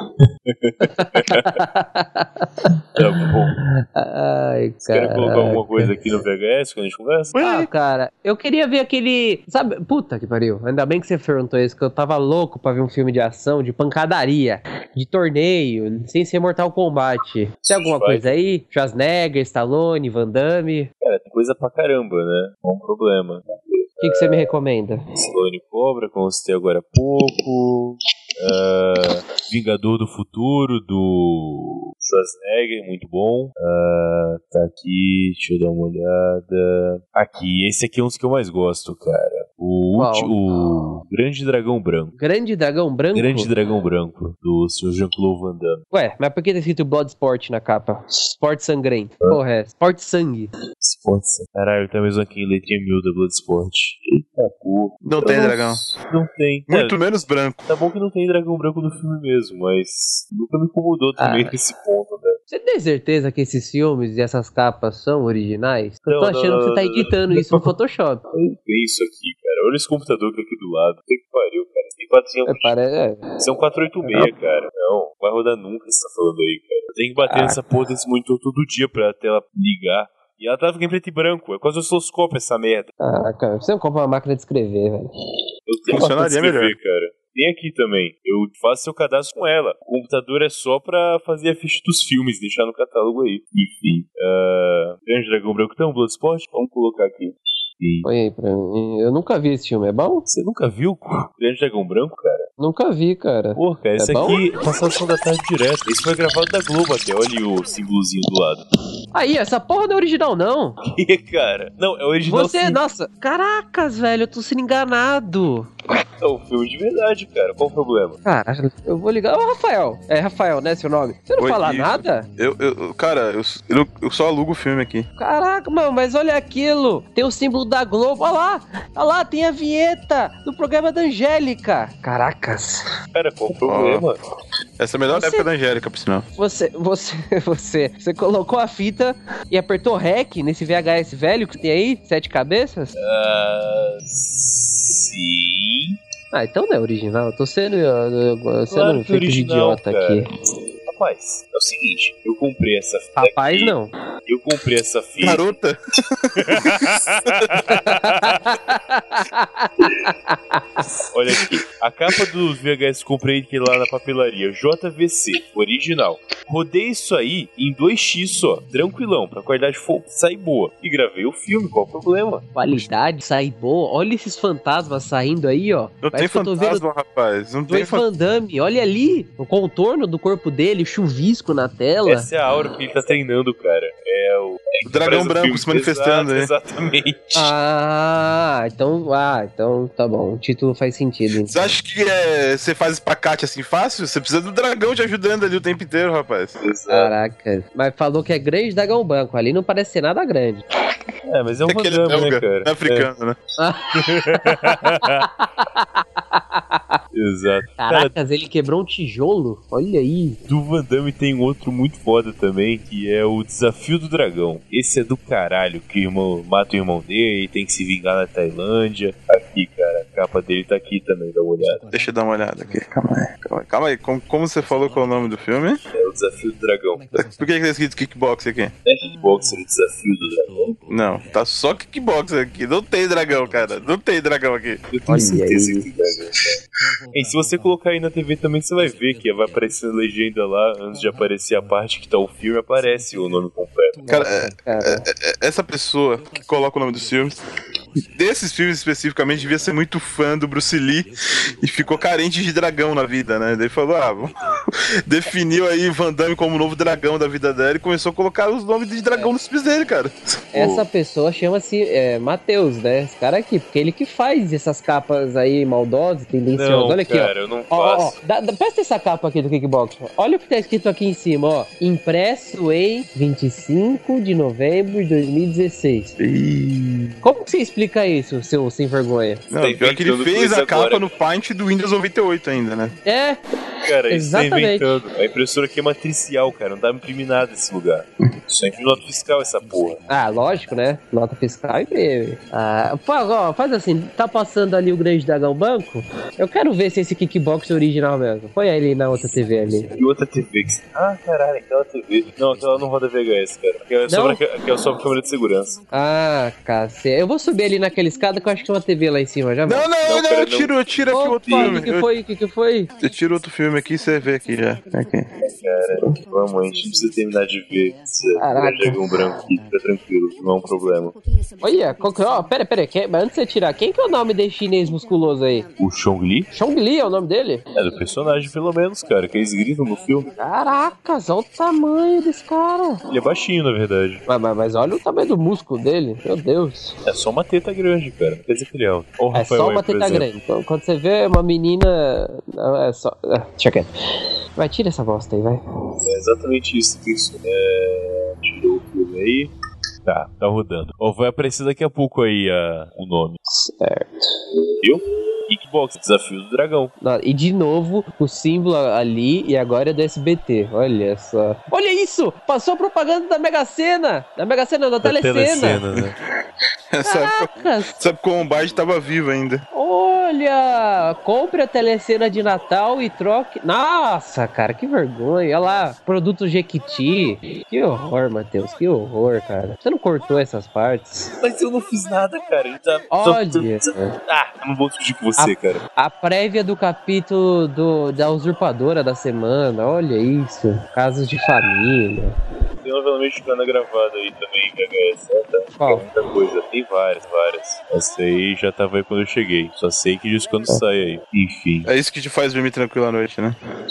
Tá bom. Ai, Vocês querem colocar cara. alguma coisa aqui no VHS quando a gente conversa? Põe Ah, aí. cara, eu queria ver aquele. Sabe, puta que pariu. Ainda bem que você perguntou isso, que eu tava louco pra ver um filme de ação, de pancadaria, de torneio, sem ser Mortal Kombat. Tem alguma Vai. coisa aí? Schwarzenegger, Stallone, Van Damme. Cara, tem coisa pra caramba, né? Não é um problema. O que, que você É. me recomenda? Stallone Cobra, como eu citei agora há pouco. Ah, Vingador do Futuro, do Schwarzenegger, muito bom. Ah, tá aqui, deixa eu dar uma olhada. Aqui, esse aqui é um dos que eu mais gosto, cara. O, Qual? ulti- o Grande Dragão Branco. Grande Dragão Branco? Grande Dragão Branco, do Sr. Jean-Claude Van Damme. Ué, mas por que tá escrito Bloodsport na capa? Esporte sangrento. Porra, é. Esporte sangue. Esporte. Caralho, tá mesmo aqui em letrinha miúda Bloodsport. Eita porra. Não tem Eu dragão. Não tem. É, Muito menos branco. Tá bom que não tem dragão branco no filme mesmo, mas nunca me incomodou também Ah. esse ponto, né? Você tem certeza que esses filmes e essas capas são originais? Eu Não, tô não, achando que você não, tá não, não. editando isso no Photoshop. Não tem isso aqui, cara. Olha esse computador que tá aqui do lado. Puta que pariu, cara. Tem quatro, É, parece. é. são 486, cara. Não, não vai rodar nunca você tá falando aí, cara. Tem que bater Ah. nessa porra desse monitor todo dia pra tela ligar. E ela tava em preto e branco. É quase um osciloscópio essa merda. Ah, cara, você não compra uma máquina de escrever, velho. Eu tenho Funcionaria vontade de escrever, melhor. cara. Tem aqui também. Eu faço seu cadastro com ela. O computador é só pra fazer a ficha dos filmes, deixar no catálogo aí. Enfim. ah, Grande Dragão Branco tem um Bloodsport? Vamos colocar aqui. Sim. Põe aí pra mim. Eu nunca vi esse filme, é bom? Você nunca viu o Grande Dragão Branco, cara? Nunca vi, cara. Pô, cara, esse É bom? aqui passa a sessão da tarde direto. Esse foi gravado da Globo até. Olha o símbolozinho do lado. Aí, essa porra não é original, não. Que, cara? Não, é o original. Você, sim. nossa, caracas, velho, eu tô sendo enganado. É um filme de verdade, cara. Qual o problema? Caralho, eu vou ligar. Ô, Rafael, é Rafael, né, seu nome? Você não Oi, fala isso. nada? Eu, eu- cara, eu, eu, eu só alugo o filme aqui. Caraca, mano, mas olha aquilo. Tem o símbolo da Globo. Olha lá. Olha lá, tem a vinheta do programa da Angélica. Caracas. Cara, qual o problema? Essa é a melhor Você- época da Angélica, por sinal. Você, você, você, você colocou a fita e apertou REC nesse VHS velho que tem aí? Sete cabeças? Ah, sim. Ah, então não é original. Eu tô sendo, eu- eu- eu- sendo um Claro que é feito original, de idiota cara. aqui. Rapaz, é o seguinte. Eu comprei essa fita. Rapaz, aqui, não. Eu comprei essa fita. Garota! Olha aqui, a capa do VHS que comprei aqui lá na papelaria, JVC, original. Rodei isso aí em 2x só, tranquilão, pra qualidade for, sair boa. E gravei o filme, qual o problema? Qualidade, sai boa. Olha esses fantasmas saindo aí, ó. Não tem Parece que eu tô vendo fantasma, rapaz. Não tem Dois fantasma. Van Damme, olha ali o contorno do corpo dele, o chuvisco na tela. Essa é a aura que ele tá treinando, cara. É o. O dragão parece um branco filme- se manifestando né? aí. Exato, Exatamente. Ah, então, ah, então tá bom, o título faz sentido. Você Então. acha que é, você faz espacate assim fácil? Você precisa do dragão te ajudando ali o tempo inteiro, rapaz. É Exato. Caraca, mas falou que é grande dragão branco, ali não parece ser nada grande. É, mas é um É aquele programa, né, belga, cara? é africano, né? É, exato. Cara, Caracas, ele quebrou um tijolo, olha aí. do Van Damme tem um outro muito foda também, que é o Desafio do Dragão. Esse é do caralho, que o irmão mata o irmão dele, tem que se vingar na Tailândia. Aqui, cara, a capa dele tá aqui também, dá uma olhada. Deixa eu dar uma olhada aqui. Calma aí. Calma aí. Calma aí. Como, como você falou qual é o nome do filme? É o Desafio do Dragão. Por que que tá escrito kickbox aqui? É kickboxer, o Desafio do Dragão. Não, tá só kickbox aqui. Não tem dragão, cara. Não tem dragão aqui. Eu tenho Olha certeza aí. que tem dragão. E se você colocar aí na TV também, você vai ver que vai aparecer a legenda lá, antes de aparecer a parte que tá o filme, aparece o nome completo. Cara, é- Cara, é- essa pessoa que coloca o nome dos filmes, desses filmes especificamente, devia ser muito fã do Bruce Lee e ficou carente de dragão na vida, né? Daí falou, ah, vamos- definiu aí Van Damme como o novo dragão da vida dela e começou a colocar os nomes de dragão nos filmes dele, cara. essa pessoa chama-se é, Matheus, né? Esse cara aqui, porque ele que faz essas capas aí maldosas, tendenciosas. Não, olha aqui, ó. cara, eu não Ó, Ó, ó, faço. dá- dá- presta essa capa aqui do Kickbox. Olha o que tá escrito aqui em cima, ó. Impresso em 25 de novembro de 2016. Como que você explica isso, seu sem vergonha? Não, Tá pior que ele inventando fez coisa a capa agora. no Paint do Windows 98 ainda, né? É, Cara, isso tá Exatamente. inventando. A impressora aqui é matricial, cara. Não dá imprimir nada nesse lugar. Só imprime nota fiscal essa porra. ah, lógico, né? Nota fiscal e prêmio. Ah, fa- ó, faz assim, tá passando ali o grande dragão banco? Eu quero ver se esse kickbox é original mesmo. Põe ele na outra TV ali. E outra TV que... Ah, caralho, aquela TV... Não, aquela não roda VHS, cara. Aquela é só, Não? pra... aquela é só pra câmera de segurança. Ah, cacete. Eu vou subir ali naquela escada que eu acho que tem uma TV lá em cima, já Não, não, Não, não, cara, eu tiro, eu tiro aqui outro Opa, o que, filme. que Eu, foi? O que, que foi? eu tiro outro filme aqui e você vê aqui já. Aqui. Vamos, Então, a gente não precisa terminar de ver esse Caraca. dragão branco aqui. Fica tranquilo, não é um problema. Olha, qual que, é? ó, pera, pera, quem, mas antes de você tirar, quem que é o nome desse chinês musculoso aí? O Chong Li Chong Li é o nome dele? é do personagem, pelo menos, cara. Que eles gritam no filme. Caracas, olha o tamanho desse cara. Ele é baixinho, na verdade. Mas, mas, mas olha o tamanho do músculo dele, meu Deus. É só uma teta grande, cara. Não quer dizer que ele é alto. Ó o É Rafael só aí, uma por teta exemplo. grande. Então, quando você vê uma menina. não, É só. ah, Deixa quieto. Vai, tira essa bosta aí, vai. É exatamente isso que isso é. Tirou o filme aí. Tá, tá rodando. Ó, vai aparecer daqui a pouco aí a- o nome. Certo. Kickbox, Desafio do Dragão. Não, E de novo, o símbolo ali e agora é do SBT. Olha só. Olha isso! Passou a propaganda da Mega Sena! Da Mega Sena, da Da Telecena! Telecena, né? Essa época, Caracas! essa época o Lombardi tava vivo ainda. Olha, compre a telecena de Natal e troque. Nossa, cara, que vergonha. Olha lá, produto Jequiti. Que horror, Matheus, que horror, cara. Você não cortou essas partes? Mas eu não fiz nada, cara. Ele tá. Olha, Ah, eu não vou discutir com você, cara. a prévia do capítulo do- da usurpadora da semana. Olha isso, casos de família. tem novela mexicana gravada aí também, VHS. É, tá. Qual? Tem Muita coisa. Tem várias, várias. Essa aí já tava aí quando eu cheguei. Só sei que diz quando sai aí. Enfim. É isso que te faz dormir tranquilo à noite, né?